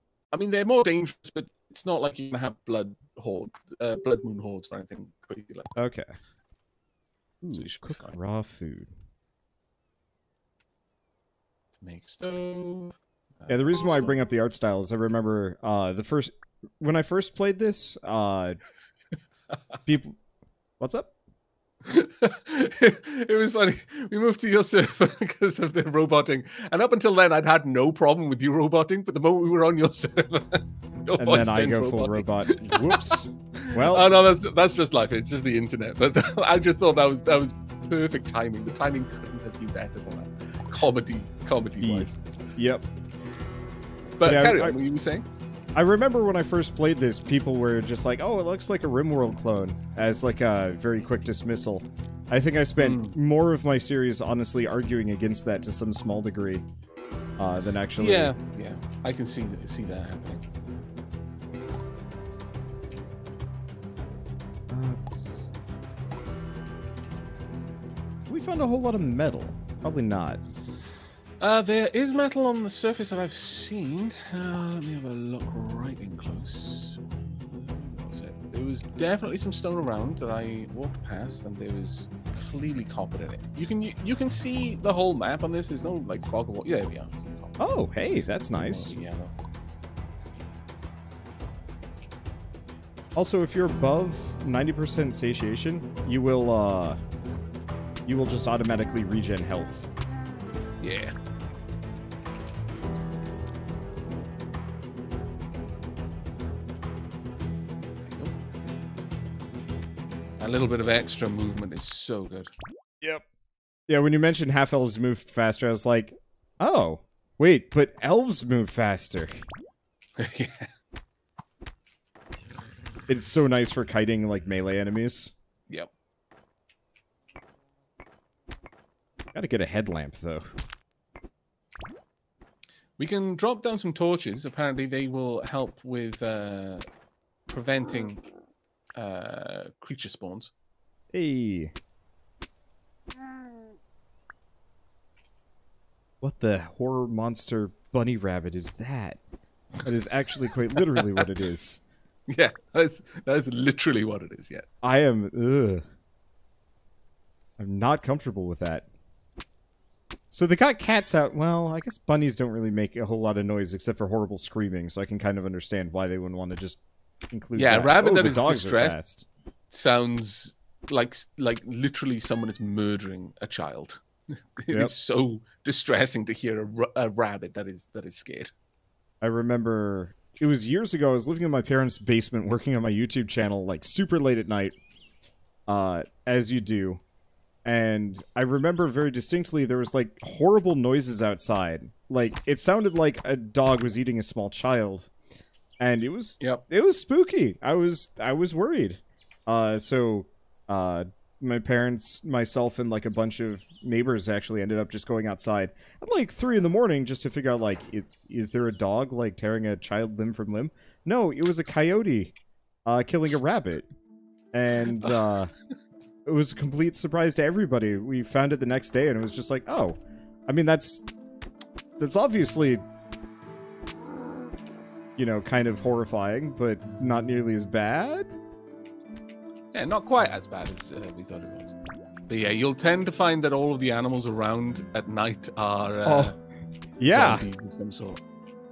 I mean, they're more dangerous, but it's not like you're gonna have blood horde, uh, blood moon hordes or anything crazy like. that. Okay. So Ooh, you should cook raw food. Make stove. Yeah, the reason why I bring up the art style is I remember uh the first when I first played this, uh people What's up? it was funny. We moved to your server because of the roboting, and up until then, I'd had no problem with you roboting. But the moment we were on your server, your And then I go full robotic. robot. Whoops. Well, Oh no, that's that's just life. It's just the internet. But I just thought that was that was perfect timing. The timing couldn't have been better for that. Comedy, comedy wise. yep. But Yeah, carry I- on. What you saying? I remember when I first played this, people were just like, "Oh, it looks like a RimWorld clone," as like a very quick dismissal. I think I spent Hmm. more of my series honestly arguing against that to some small degree. uh, than actually. Yeah, yeah, I can see that, see that happening. Uh, we found a whole lot of metal. Probably not. Uh, there is metal on the surface that I've seen. Uh, let me have a look right in close. What was it? There was definitely some stone around that I walked past, and there was clearly copper in it. You can you, you can see the whole map on this. There's no like fog of. Yeah, there we are. Oh, hey, that's nice. Oh, yellow. Also, if you're above 90% satiation, you will uh you will just automatically regen health. Yeah. A little bit of extra movement is so good. Yep. Yeah, when you mentioned half elves move faster, I was like, "Oh, wait, but elves move faster." yeah. It's so nice for kiting like melee enemies. Yep. Got to get a headlamp though. We can drop down some torches. Apparently, they will help with uh, preventing uh, creature spawns. Hey. What the horror monster bunny rabbit is that? That is actually quite literally what it is. Yeah, that's that's literally what it is. Yeah. I am ugh. I'm not comfortable with that. So they got cats out. Well, I guess bunnies don't really make a whole lot of noise except for horrible screaming, so I can kind of understand why they wouldn't want to just include Yeah, a that. rabbit oh, that is distressed. Sounds like like literally someone is murdering a child. It is Yep. so distressing to hear a, a rabbit that is that is scared. I remember it was years ago. I was living in my parents' basement working on my YouTube channel, like super late at night, uh, as you do. And I remember very distinctly there was like horrible noises outside. Like it sounded like a dog was eating a small child, and it was Yep. it was spooky. I was I was worried. Uh, so uh, my parents, myself, and like a bunch of neighbors actually ended up just going outside at like three in the morning just to figure out like is, is there a dog like tearing a child limb from limb? No, it was a coyote uh, killing a rabbit, and uh, it was a complete surprise to everybody. We found it the next day, and it was just like, oh, I mean that's that's obviously you know kind of horrifying, but not nearly as bad. Yeah, not quite as bad as uh, we thought it was. But yeah, you'll tend to find that all of the animals around at night are uh, Oh, Yeah. of some sort.